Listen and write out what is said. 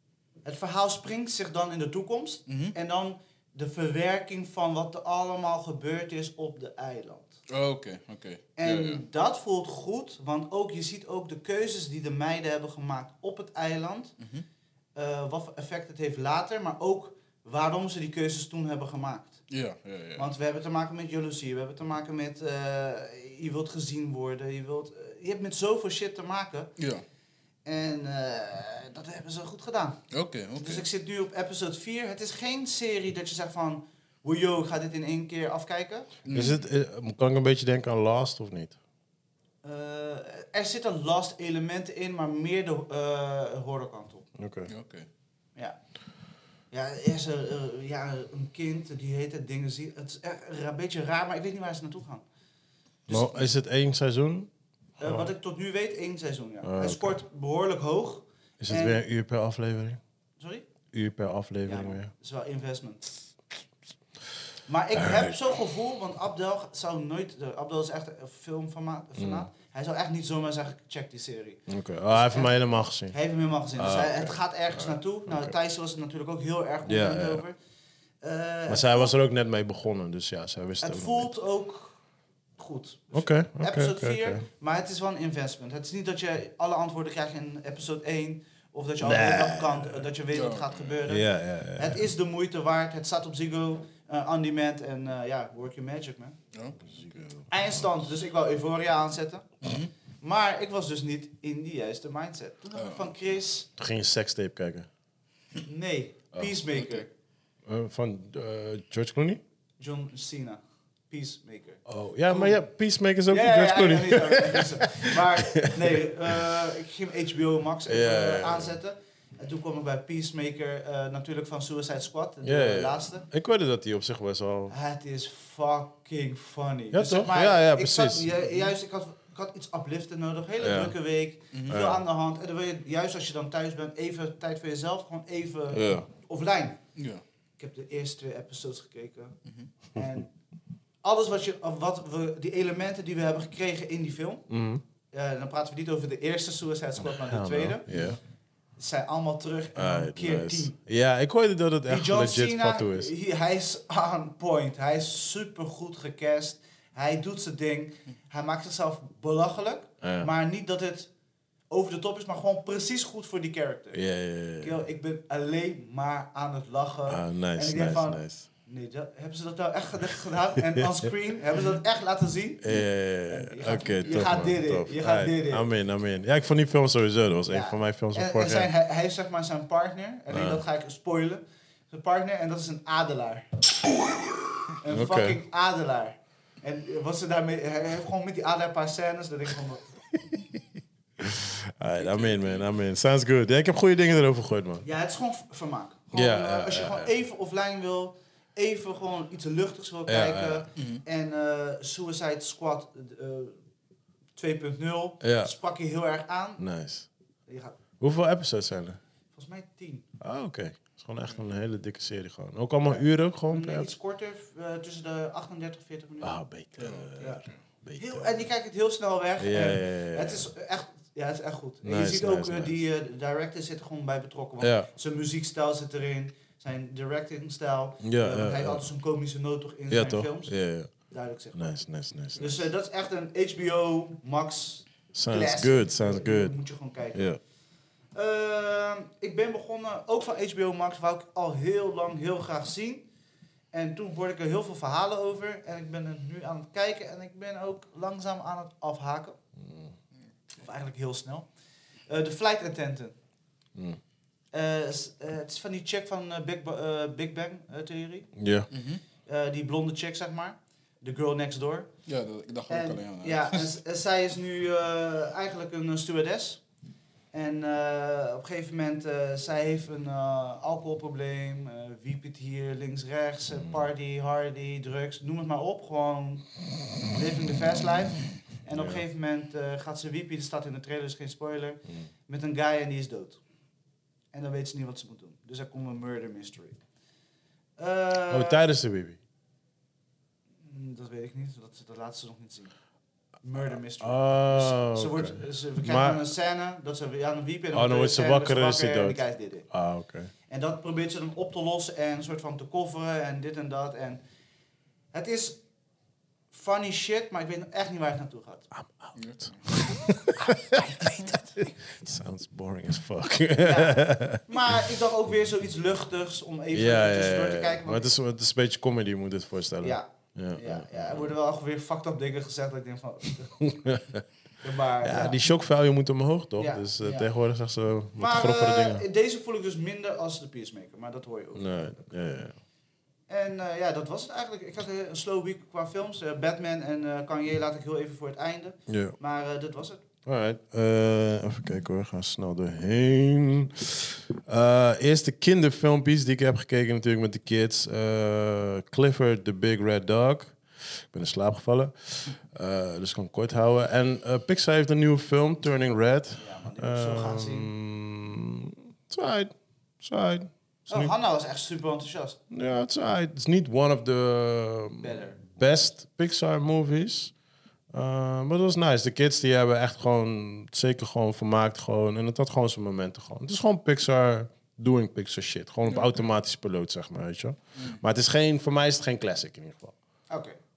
Het verhaal springt zich dan in de toekomst. Mhm. En dan de verwerking van wat er allemaal gebeurd is op de eiland. Oh, Oké, oké. Ja, En ja. dat voelt goed, want ook, je ziet ook de keuzes die de meiden hebben gemaakt op het eiland. Mhm. eh, wat voor effect het heeft later, maar ook waarom ze die keuzes toen hebben gemaakt. Ja, ja, ja. Want we hebben te maken met jaloezie, we hebben te maken met eh, je wilt gezien worden, je, wilt, eh, je hebt met zoveel shit te maken. Ja, En eh, dat hebben ze goed gedaan. oké, Dus oké. ik zit nu op episode 4. Het is geen serie dat je zegt van, "Wow, yo, ik ga dit in één keer afkijken. Is het, eh, kan ik een beetje denken aan Last of niet? Eh, er zitten last elementen in, maar meer de eh horrorkant op. Oké. Oké. Ja. Ja, er is een, eh, ja, een kind die heet het dingen zien. Het is echt een beetje raar, maar ik weet niet waar ze naartoe gaan. Dus- Maar is het één seizoen? Eh, wat ik tot nu weet, één seizoen. Ja. Ah, Hij Oh. oké. scoort behoorlijk hoog. Is het En- weer een uur per aflevering? Sorry? Uur per Ja, aflevering man, weer. dat is wel investment. Maar ik heb zo'n gevoel, want Abdel zou nooit... de- Abdel is echt een filmfanaat. Mm. fanaat. Hij zou echt niet zomaar zeggen, check die serie. Oké. Oh, hij heeft Ja. mij helemaal gezien. Hij heeft hem helemaal gezien. Dus Ah, hij- oké. het gaat ergens naartoe. Nou, oké. Thijs was er natuurlijk ook heel erg Ja, content ja, ja. over. Eh, Maar zij was er ook net mee begonnen, dus ja, zij wist het ook nog niet. voelt ook goed. Oké, oké, episode oké. 4, oké. maar het is wel een investment. Het is niet dat je alle antwoorden krijgt in episode 1. Of dat je al Nee. weet wat kan, eh, dat je weet wat Ja. gaat gebeuren. Ja, ja, ja. Het is de moeite waard. Het staat op Ziggo, eh, on demand en eh, ja, work your magic man. Oké. Eindstand, dus ik wou Euphoria aanzetten. Mhm. Maar ik was dus niet in de juiste mindset. Toen dacht ik Oh. van Chris, Toen ging je sekstape kijken. nee, Oh, Peacemaker. Eh, van eh, George Clooney? John Cena, Peacemaker. Oh, ja, maar ja, Peacemaker is ook Ja, van ja, George ja, Clooney. ja, ja, ja, ja, ja. Maar nee, eh, ik ging HBO Max even Ja, ja, ja. eh, aanzetten. En toen kwam ik bij Peacemaker, eh, natuurlijk van Suicide Squad, de Ja, ja, ja. laatste. Ik weet dat hij op zich best wel... Het is fucking funny. Dus Ja, zeg toch? Ja, ja, ik zat precies. ju- juist, ik had, ik had iets upliften nodig. Hele Ja. drukke week, Mhm. veel Ja. aan de hand. En dan wil je, juist als je dan thuis bent, even tijd voor jezelf, gewoon even Ja. offline. Ja. Ik heb de eerste twee episodes gekeken. Mhm. En alles wat je, of wat we, die elementen die we hebben gekregen in die film, Mhm. eh, dan praten we niet over de eerste Suicide Squad, maar de tweede, Ja. zijn allemaal terug en dan Alright, keer nice. tien. Ja, ik hoorde dat het Die echt John legit Cena, fatsoen is. hij- hij is on point. Hij is super goed gecast. Hij doet zijn ding. Hij maakt zichzelf belachelijk. Ja. Maar niet dat het over de top is, maar gewoon precies goed voor die character. Ja, ja, ja, ja. Yo, ik ben alleen maar aan het lachen. Ah, En nice, ik denk nice, van- nice. Nee, dat, hebben ze dat nou echt echt gedaan? En on screen hebben ze dat echt laten zien? Ja, ja, Je ja. gaat- Oké, je tof, gaat man, dit in, tof. je gaat Alright, dit in. Amen, amen. Ja, ik vond die film sowieso. Dat was Ja. een van mijn films van En, en vorig jaar. zijn, hij, hij heeft zeg maar zijn partner, en Ja. dat ga ik spoilen. Zijn partner, en dat is een adelaar. een Oké. fucking adelaar. En eh, wat ze daarmee, hij heeft gewoon met die adelaar een paar scènes, dat ik gewoon, wat- Alright, amen, man, amen. Sounds good. Ja, ik heb goede dingen erover gegooid, man. ja, het is gewoon v- vermaak. Gewoon, Ja, eh, ja, als je ja, gewoon ja. even offline wil, even gewoon iets luchtigs wil Ja, kijken. ja. En eh, Suicide Squad eh, 2.0 Ja. sprak je heel erg aan. Nice. Je gaat Hoeveel episodes zijn er? volgens mij 10. Ah, oké. Het is gewoon echt een hele dikke serie gewoon. Ook allemaal uren ook gewoon. Nee, per iets korter, eh, tussen de 38 en 40 minuten. Ah, beter. Ja. beter. Heel, en die kijkt het heel snel weg. Ja, ja, En ja, ja. Het is echt, ja, het is echt goed. En je Nice, ziet ook nice, eh, nice. die eh, director zit er gewoon bij betrokken. Want Ja, zijn muziekstijl zit erin, zijn directingstijl. Ja, Eh, ja, want hij heeft ja. altijd zo'n komische noot toch in ja zijn toch? films. Ja, ja. Duidelijk zeg. Nice, nice, nice. Dus eh, dat is echt een HBO Max. Sounds classic. good, sounds good. Moet je gewoon kijken. Ja. Ehm, Eh, ik ben begonnen, ook van HBO Max, wou ik al heel lang heel graag zien. En toen hoorde ik er heel veel verhalen over. En ik ben er nu aan het kijken. En ik ben ook langzaam aan het afhaken. Mm, Of eigenlijk heel snel. Eh, De flight attendant. mm. Eh, s- eh, het is van die check van eh, Big, Ba- eh, Big Bang eh, Theorie. Ja. Mhm. Eh, die blonde check, zeg maar. The girl next door. Ja, dat, ik dacht ook En, alleen aan. eh, ja, en, s- en zij is nu eh, eigenlijk een eh, stewardess. En eh, op een gegeven moment, eh, zij heeft een eh, alcoholprobleem. eh wiep het hier, links, rechts. Mm. eh, party, hardy, drugs, noem het maar op. Gewoon living the fast life. En op een Ja. gegeven moment eh, gaat ze wiepie, dat staat in de trailer, is geen spoiler. Mm. Met een guy en die is dood. En dan weet ze niet wat ze moet doen. Dus er komt een murder mystery. Eh, Oh, tijdens de baby. Mm, Dat weet ik niet, dat, dat laat ze nog niet zien. Murder mystery. Oh, Ze- ze oké. wordt, ze, we krijgen Maar- dan een scène dat ze aan het wiepen en Oh, dan wordt ze wakker en is en ze die dood. guy is dit, dit. Ah, oké. En dat probeert ze dan op te lossen en een soort van te coveren en dit en dat. En het is funny shit, maar ik weet echt niet waar het naartoe gaat. Sounds boring as fuck. Ja. Maar ik dacht ook weer zoiets luchtigs om even ja, ja, tussendoor ja. te kijken. Maar het is, het is een beetje comedy, moet je dit voorstellen. ja, ja, ja, ja, er worden wel echt weer fucked up dingen gezegd dat ik denk van... Ja, maar, Ja, die shock value moet omhoog, toch? Ja, Dus eh, ja. tegenwoordig zegt ze wat maar grotere eh, dingen. deze voel ik dus minder als de Peacemaker, maar dat hoor je ook. Nee, ja, ja. En eh, ja, dat was het eigenlijk. Ik had eh, een slow week qua films. Eh, Batman en eh, Kanye laat ik heel even voor het einde. ja. Maar eh, dat was het. Alright. Eh, even kijken hoor, gaan snel doorheen. Eh eerste kinderfilmpjes die ik heb gekeken natuurlijk met de kids. Eh, Clifford the Big Red Dog. Ik ben in slaap gevallen. Eh, dus ik kan het kort houden. En eh, Pixar heeft een nieuwe film, Turning Red. Ja, man, die moet ik zo Ehm, gaan zien. Side. Side. Oh, Hanna was echt super enthousiast. Ja, het is alright. Het is niet one of the um, Better. best Pixar movies. Eh, Maar dat was nice. De kids die hebben echt gewoon, zeker gewoon vermaakt gewoon. En het had gewoon zijn momenten gewoon. Het is gewoon Pixar doing Pixar shit. Gewoon op automatisch piloot, zeg maar, weet je wel. Maar het is geen, voor mij is het geen classic in ieder geval. Oké.